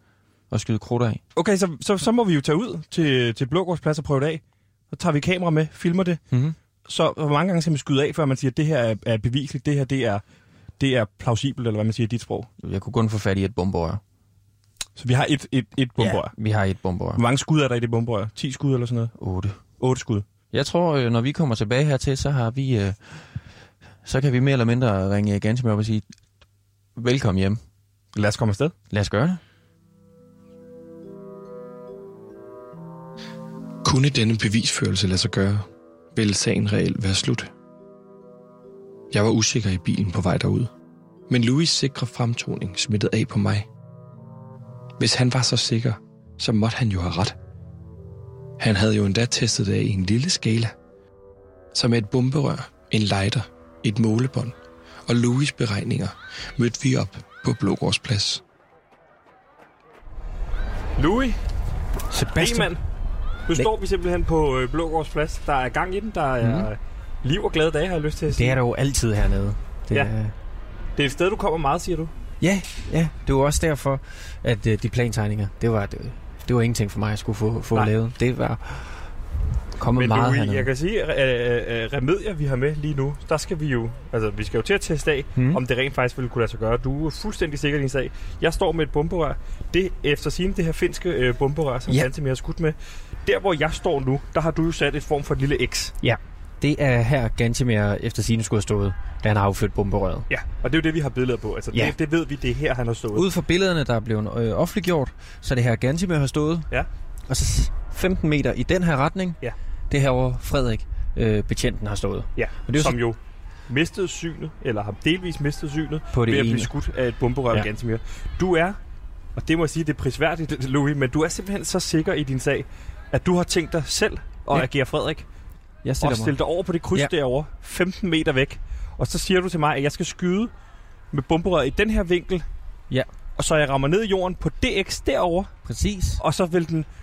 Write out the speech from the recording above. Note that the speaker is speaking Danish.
og skyde krudt af. Okay, så, så, så må vi jo tage ud til, til Blågårdsplads og prøve det af. Så tager vi kamera med, filmer det. Mhm. Så hvor mange gange skal man skyde af, før man siger, at det her er, er beviseligt, det her det er, det er plausibelt, eller hvad man siger i dit sprog. Jeg kunne kun få fat i et bomberør. Så vi har et, et, et bomberør. Ja, vi har et bomberør. Hvor mange skud er der i det bomberør? 10 skud eller sådan noget? 8. 8 skud. Jeg tror, øh, når vi kommer tilbage hertil, så har vi... Øh, så kan vi mere eller mindre ringe Gansomir op og sige, velkommen hjem. Lad os komme afsted. Lad os gøre det. Kunne denne bevisførelse lade sig gøre, ville sagen reelt være slut. Jeg var usikker i bilen på vej derud, Men Louis' sikre fremtoning smittede af på mig. Hvis han var så sikker, så måtte han jo have ret. Han havde jo endda testet det af i en lille skala. Så med et bomberør, en lighter, et målebånd og Louis' beregninger mødte vi op på Blågårdsplads. Louis, Sebastian, Bemann. Nu står vi simpelthen på øh, Blågårdsplads. Der er gang i den. Der er liv og glade dage, har jeg lyst til at sige. Mhm. det er der jo altid hernede. Det Ja. Er, Det er et sted, du kommer meget, siger du. Ja, ja. Det var også derfor, at øh, de plantegninger, det var, det, det var ingenting for mig, at skulle få, få Nej. lavet. Det var kommet Men meget Louis, hernede. jeg kan sige, at øh, øh, remedier, vi har med lige nu, der skal vi jo, altså vi skal jo til at teste af, Hmm. mm. om det rent faktisk ville kunne lade sig gøre. Du er fuldstændig sikker i din sag. Jeg står med et bomberør. Det efter sigende det her finske øh, bomberør, som Ja. yeah. Tantemir har skudt med. Der, hvor jeg står nu, der har du jo sat et form for et lille X. Det er her Gantemir efter sine skulle have stået, da han har affyldt bomberøret. Ja. Og det er jo det, vi har billeder på. Altså, Ja. det, det ved vi, det er her, han har stået. Ud fra billederne, der er blevet øh, offentliggjort, så er det her Gantemir har stået. Ja. Og så s- 15 meter i den her retning, Ja. det her, hvor Frederik, øh, betjenten, har stået. Ja, det er jo som så- jo mistede synet, eller har delvis mistet synet, På det ved at ene. blive skudt af et bomberør Ja. ja. ganske mere. Du er, og det må jeg sige, det er prisværdigt, Louis, men du er simpelthen så sikker i din sag, at du har tænkt dig selv at Ja. ja. agere Frederik, Jeg og stille dig over på det kryds Ja. ja. derovre, 15 meter væk, og så siger du til mig, at jeg skal skyde med bomberøret i den her vinkel, Ja. og så jeg rammer ned i jorden på DX derovre, Præcis. og så vil den...